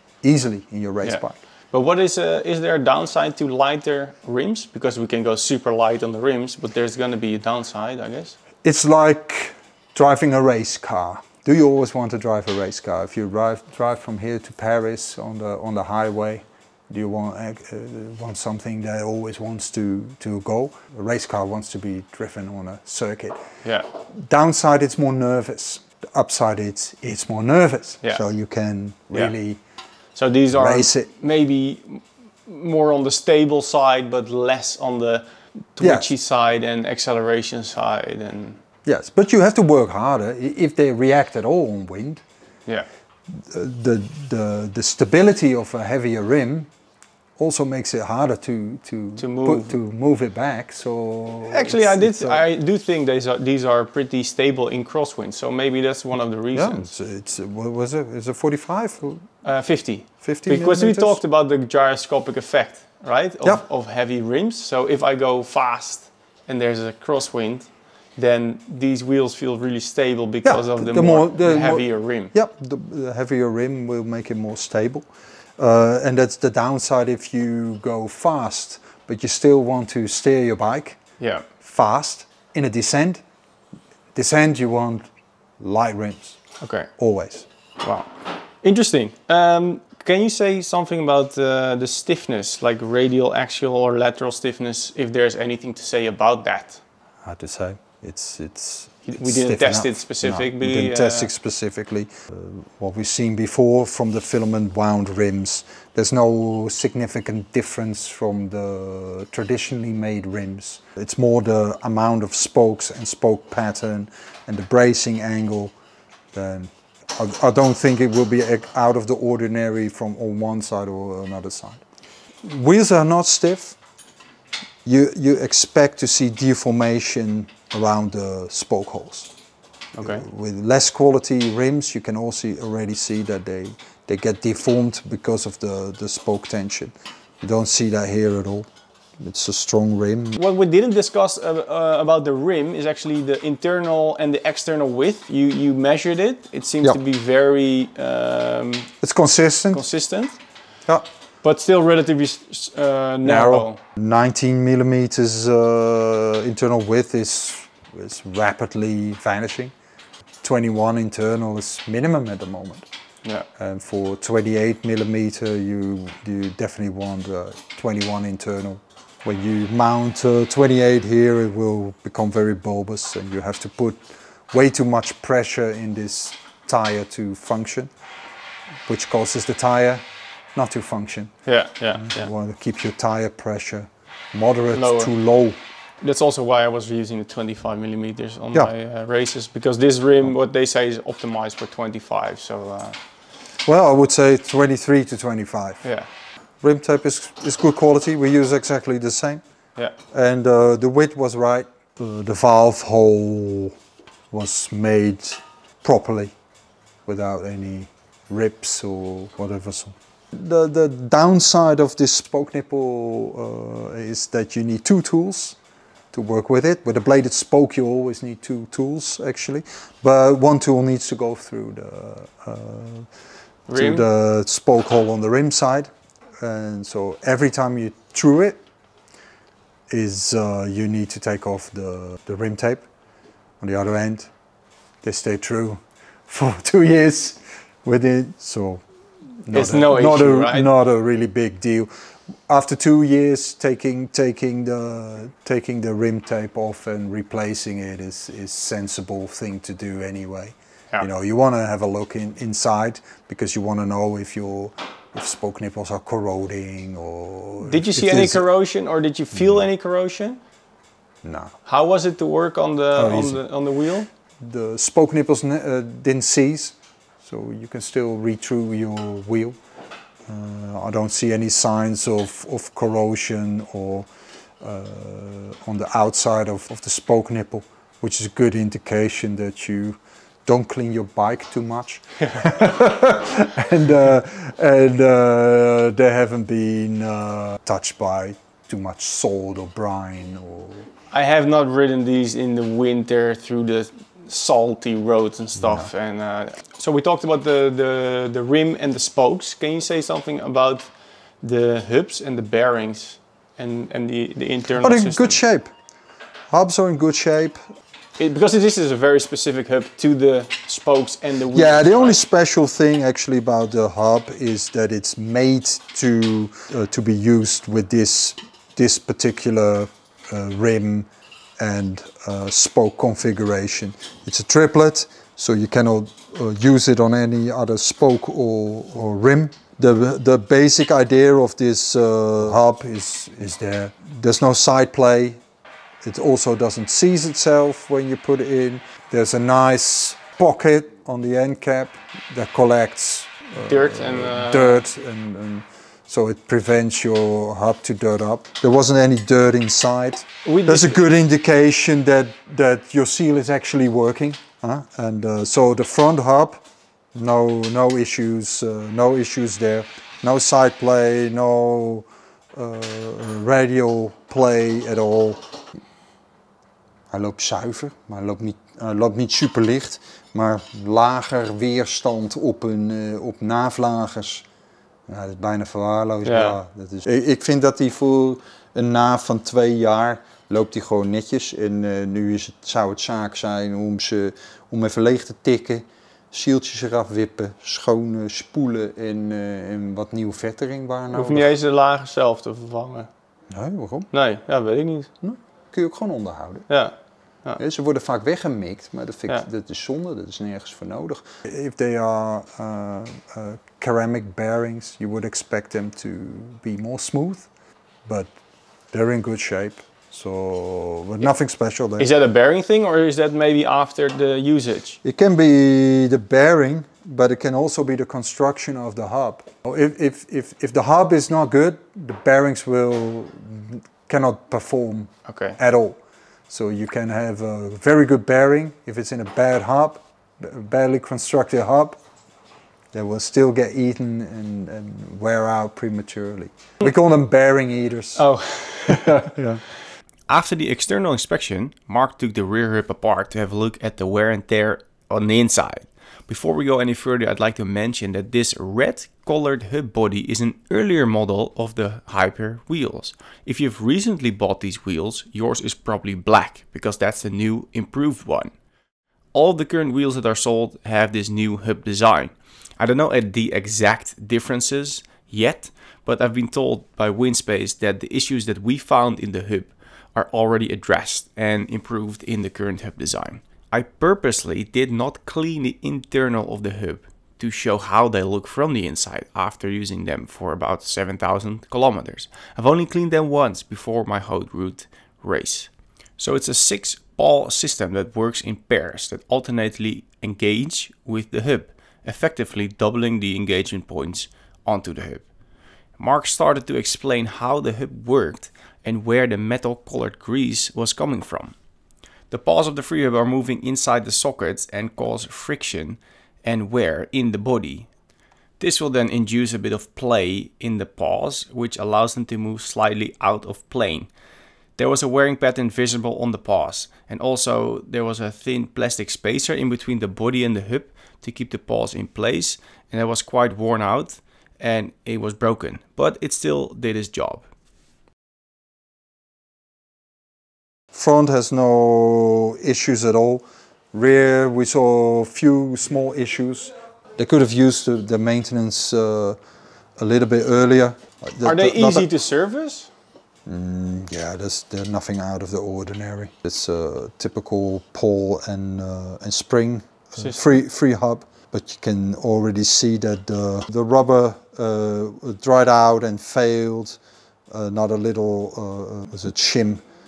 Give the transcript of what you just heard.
easily in your race Yeah. bike. But what is uh, is there a downside to lighter rims? Because we can go super light on the rims, but there's going to be a downside, I guess. It's like driving a race car. Do you always want to drive a race car? If you drive, drive from here to Paris on the on the highway, do you want uh, want something that always wants to to go? A race car wants to be driven on a circuit. Yeah. Downside, it's more nervous. The upside, it's it's more nervous. Yeah. So you can really Yeah. So these are Race it. maybe more on the stable side, but less on the twitchy side and acceleration side. And yes. But you have to work harder if they react at all on wind. yeah, the, the, the stability of a heavier rim also makes it harder to to To put- move. to move it back. So actually, I did. a- I do think these are these are pretty stable in crosswind. So maybe that's one of the yeah, reasons. it's, it's what was it? Is it 45? Uh, 50. 50 Because we talked about the gyroscopic effect, right? Of, Yeah. of heavy rims. So if I go fast and there's a crosswind, then these wheels feel really stable because of the, the more, more- the the more- heavier rim. Yep, the, the heavier rim will make it more stable, uh, and that's the downside if you go fast, but you still want to steer your bike Yeah. fast in a descent. Descent, you want light rims Okay. always. Wow. Interesting. Um, can you say something about uh, the stiffness, like radial, axial, or lateral stiffness, if there's anything to say about that? hard to say. It's it's. We didn't test it specifically, No, we didn't test uh, it specifically. Uh, what we've seen before from the filament wound rims, there's no significant difference from the traditionally made rims. It's more the amount of spokes and spoke pattern and the bracing angle. Then I, I don't think it will be out of the ordinary from on one side or another side. Wheels are not stiff you, you expect to see deformation around the spoke holes. Okay. With less quality rims, you can also already see that they, they get deformed because of the, the spoke tension. You don't see that here at all. It's a strong rim. What we didn't discuss uh, uh, about the rim is actually the internal and the external width. You you measured it. It seems Yeah. to be very um, It's consistent. consistent, yeah. but still relatively uh, narrow. 19 millimeters uh, internal width is, is rapidly vanishing. 21 internal is minimum at the moment. Yeah. And for 28 millimeter, you you definitely want uh, 21 internal. When you mount uh, 28 here, it will become very bulbous, and you have to put way too much pressure in this tire to function, which causes the tire not to function. Yeah. Yeah. You yeah. want to keep your tire pressure moderate Lower. to low. That's also why I was using the 25 millimeters on Yeah. my uh, races because this rim, what they say, is optimized for 25. So uh, Well, I would say 23 to 25. yeah, Rim tape is, is good quality. We use exactly the same. yeah, and uh, the width was right. Uh, the valve hole was made properly without any rips or whatever. So the, the downside of this spoke nipple uh, is that you need two tools to work with it. With a bladed spoke, you always need two tools actually, but one tool needs to go through the uh, to the spoke hole on the rim side, and so every time you threw it, is uh, you need to take off the, the rim tape. On the other end, they stay true for two years with it, so not It's no not issue, a, right? Not a really big deal. After two years, taking taking the taking the rim tape off and replacing it is is sensible thing to do anyway. Yeah. You know, you want to have a look in, inside because you want to know if your if spoke nipples are corroding or. Did you see any corrosion or did you feel any corrosion? No. How was it to work on the Oh, on easy. the on the wheel? the spoke nipples uh, didn't seize, so you can still read through your wheel. Uh, I don't see any signs of, of corrosion or uh, on the outside of, of the spoke nipple. which is a good indication that you don't clean your bike too much. and uh, and uh, they haven't been uh, touched by too much salt or brine or I have not ridden these in the winter through the salty roads and stuff. And uh, so we talked about the, the the rim and the spokes. Can you say something about the hubs and the bearings and and the the internal? But in system? good shape. Hubs are in good shape. It- because this is a very specific hub to the spokes and the wheels. Yeah, the only right? special thing actually about the hub is that it's made to uh, to be used with this this particular uh, rim and uh, spoke configuration. It's a triplet, so you cannot uh, use it on any other spoke or, or rim. The, the basic idea of this uh, hub is, is there. There's no side play, it also doesn't seize itself when you put it in. There's a nice pocket on the end cap that collects dirt and uh, dirt and, and so it prevents your hub to dirt up. There wasn't any dirt inside. We That's a good indication that, that your seal is actually working. Huh? And uh, so the front hub, no, no issues, uh, no issues there. No side play, no uh, radial play at all. Hij loopt zuiver, maar hij loopt niet, hij loopt niet super licht. Maar lager weerstand op, een, eh, op naaflagers. Ja, dat is bijna verwaarloosbaar. Ja. Dat is, ik, ik vind dat hij voor een naaf van twee jaar loopt hij gewoon netjes. En eh, nu is het, zou het zaak zijn om ze om even leeg te tikken. Zieltjes eraf wippen, schoon spoelen en, eh, en wat nieuw vettering waar je hoeft niet eens de lagen zelf te vervangen. Nee, waarom? Nee, ja, weet ik niet. Kun je ook gewoon onderhouden. Ja. Ja, ze worden vaak weggemikt, maar dat, vind ik, Ja. dat is zonde, dat is nergens voor nodig. If they are uh, uh, ceramic bearings, you would expect them to be more smooth, but they're in good shape. So, but nothing special there. Is that a bearing thing or is that maybe after the usage? It can be the bearing, but it can also be the construction of the hub. If, if, if, if the hub is not good, the bearings will cannot perform Okay. at all. So you can have a very good bearing if it's in a bad hub, badly constructed hub, that will still get eaten and, and wear out prematurely. We call them bearing eaters. Oh, yeah. After the external inspection, Marc took the rear hub apart to have a look at the wear and tear on the inside. Before we go any further, I'd like to mention that this red colored hub body is an earlier model of the Hyper wheels. If you've recently bought these wheels, yours is probably black because that's the new improved one. All the current wheels that are sold have this new hub design. I don't know at the exact differences yet, but I've been told by Winspace that the issues that we found in the hub are already addressed and improved in the current hub design. I purposely did not clean the internal of the hub to show how they look from the inside after using them for about 7000 kilometers. I've only cleaned them once before my Haute Route race. So it's a six ball system that works in pairs that alternately engage with the hub, effectively doubling the engagement points onto the hub. Marc started to explain how the hub worked and where the metal colored grease was coming from. The pawls of the free hub are moving inside the sockets and cause friction and wear in the body. This will then induce a bit of play in the pawls, which allows them to move slightly out of plane. There was a wearing pattern visible on the pawls, and also there was a thin plastic spacer in between the body and the hub to keep the paws in place, and it was quite worn out and it was broken, but it still did its job. Front has no issues at all. Rear, we saw a few small issues. They could have used the, the maintenance uh, a little bit earlier. The- are they the- easy to service? Yeah, there's, there's nothing out of the ordinary. It's a typical pawl and, uh, and spring uh, free, free hub, but you can already see that the, the rubber uh, dried out and failed. Uh, not a little, uh, was it shim,